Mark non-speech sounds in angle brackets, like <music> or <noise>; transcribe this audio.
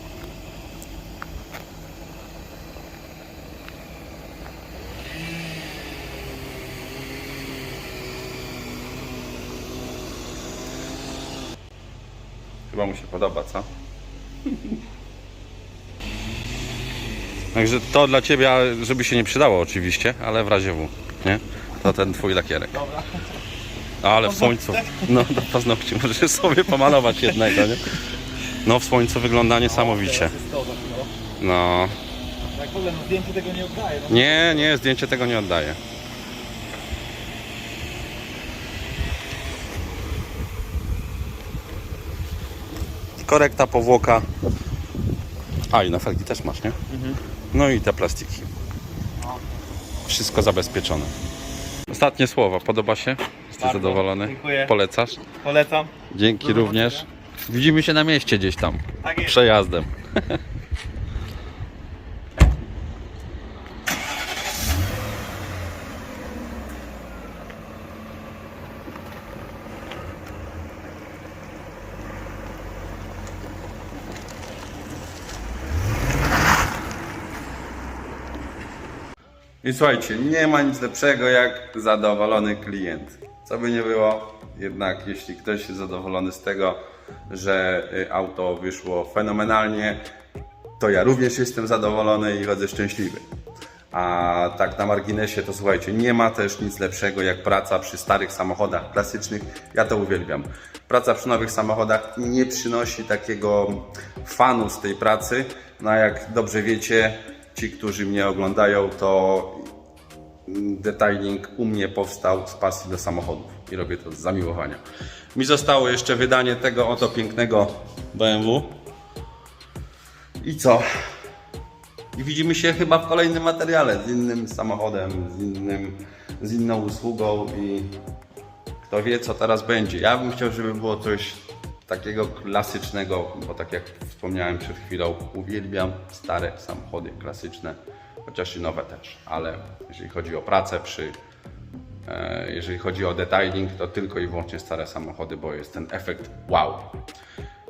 Chyba mu się podoba, co? <laughs> Także to dla Ciebie, żeby się nie przydało oczywiście, ale w razie W, nie? To ten Twój lakierek. Dobra. Ale w słońcu. No do paznokci możesz sobie pomalować jednego, nie? No w słońcu wygląda niesamowicie. No. Jak w ogóle no zdjęcie tego nie oddaje. Nie, nie, zdjęcie tego nie oddaje. Korekta powłoka. A i na felgi też masz, nie? No i te plastiki. Wszystko zabezpieczone. Ostatnie słowo. Podoba się? Jesteś Bardzo. zadowolony? Dziękuję. Polecasz? Polecam. Dzięki również. Widzimy się na mieście gdzieś tam. Tak jest. Przejazdem. I słuchajcie, nie ma nic lepszego jak zadowolony klient. Co by nie było, jednak jeśli ktoś jest zadowolony z tego, że y, auto wyszło fenomenalnie, to ja również jestem zadowolony i chodzę szczęśliwy. A tak na marginesie to słuchajcie, nie ma też nic lepszego jak praca przy starych samochodach klasycznych. Ja to uwielbiam. Praca przy nowych samochodach nie przynosi takiego fanu z tej pracy. No a jak dobrze wiecie, ci, którzy mnie oglądają, to detailing u mnie powstał z pasji do samochodów i robię to z zamiłowania. Mi zostało jeszcze wydanie tego oto pięknego BMW. I co? I widzimy się chyba w kolejnym materiale z innym samochodem, z, innym, z inną usługą i kto wie co teraz będzie. Ja bym chciał, żeby było coś takiego klasycznego, bo tak jak wspomniałem przed chwilą, uwielbiam stare samochody klasyczne, chociaż i nowe też, ale jeżeli chodzi o pracę przy, e, jeżeli chodzi o detailing, to tylko i wyłącznie stare samochody, bo jest ten efekt wow.